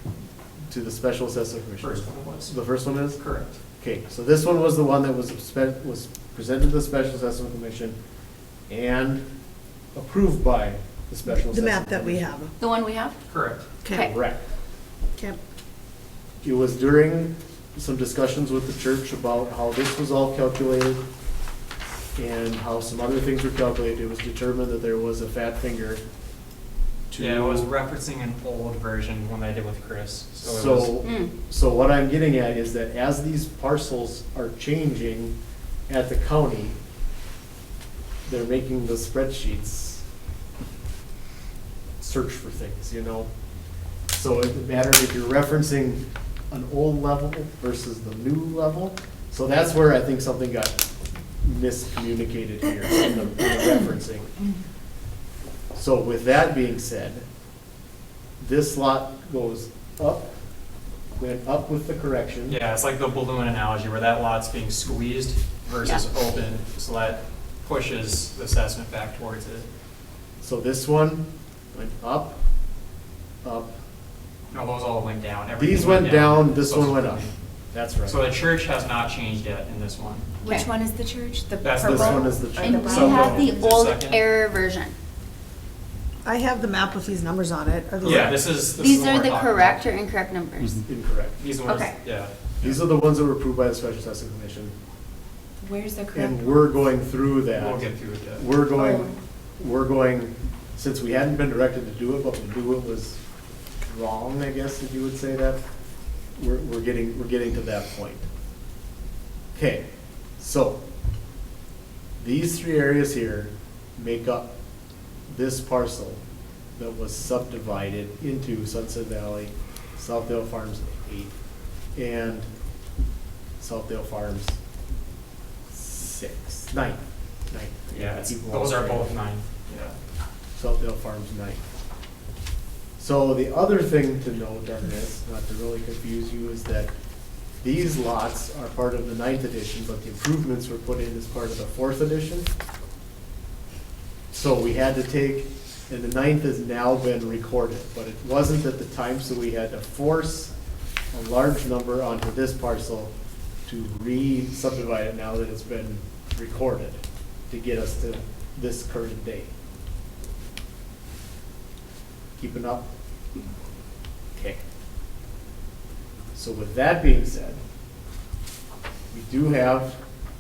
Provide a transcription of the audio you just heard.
to the special assessment commission. first one was, The first one is? correct. Okay, so this one was the one that was, spe- was presented to the Special Assessment Commission and approved by the Special Assessment. The map that we Commission. have. The one we have? Correct. Okay. Correct. Okay. It was during some discussions with the church about how this was all calculated and how some other things were calculated. It was determined that there was a fat finger to. Yeah, I was referencing an old version, one that I did with Chris, so it was. So, Mm. so what I'm getting at is that as these parcels are changing at the county, they're making the spreadsheets search for things, you know? So it matters if you're referencing an old level versus the new level. So that's where I think something got miscommunicated here in the in the referencing. So with that being said, this lot goes up, went up with the correction. Yeah, it's like the balloon analogy where that lot's being squeezed versus Yeah. open, so that pushes the assessment back towards it. So this one went up, up, No, those all went down. these everything went down, this Those- one went up. That's right. So the church has not changed yet in this one. Which Okay. one is the church? The That's purple? This one is the or church. And we brown? have Is the there a old second? error version. I have the map with these numbers on it. Are these- Yeah, this is. this is These what are we're the talking about. correct or incorrect numbers. Mm-hmm. Incorrect. These ones, Okay. yeah. These are the ones that were approved by the Special Assessment Commission. Where's the correct? And one? we're going through that. We'll get through it. yeah. We're going, we're going, since we hadn't been directed to do it, but we knew it was wrong, I guess, if you would say that, we're, we're getting, we're getting to that point. Okay, so, these three areas here make up this parcel that was subdivided into Sunset Valley, Southdale Farms eight, and Southdale Farms six, nine, nine. Yeah, it's- Keep those are going. both nine, yeah. Southdale Farms night. So the other thing to note on this, not to really confuse you, is that these lots are part of the ninth edition, but the improvements were put in as part of the fourth edition. So we had to take, and the ninth has now been recorded, but it wasn't at the time, so we had to force a large number onto this parcel to re-subdivide it now that it's been recorded to get us to this current date. Keeping up? Okay. So with that being said, we do have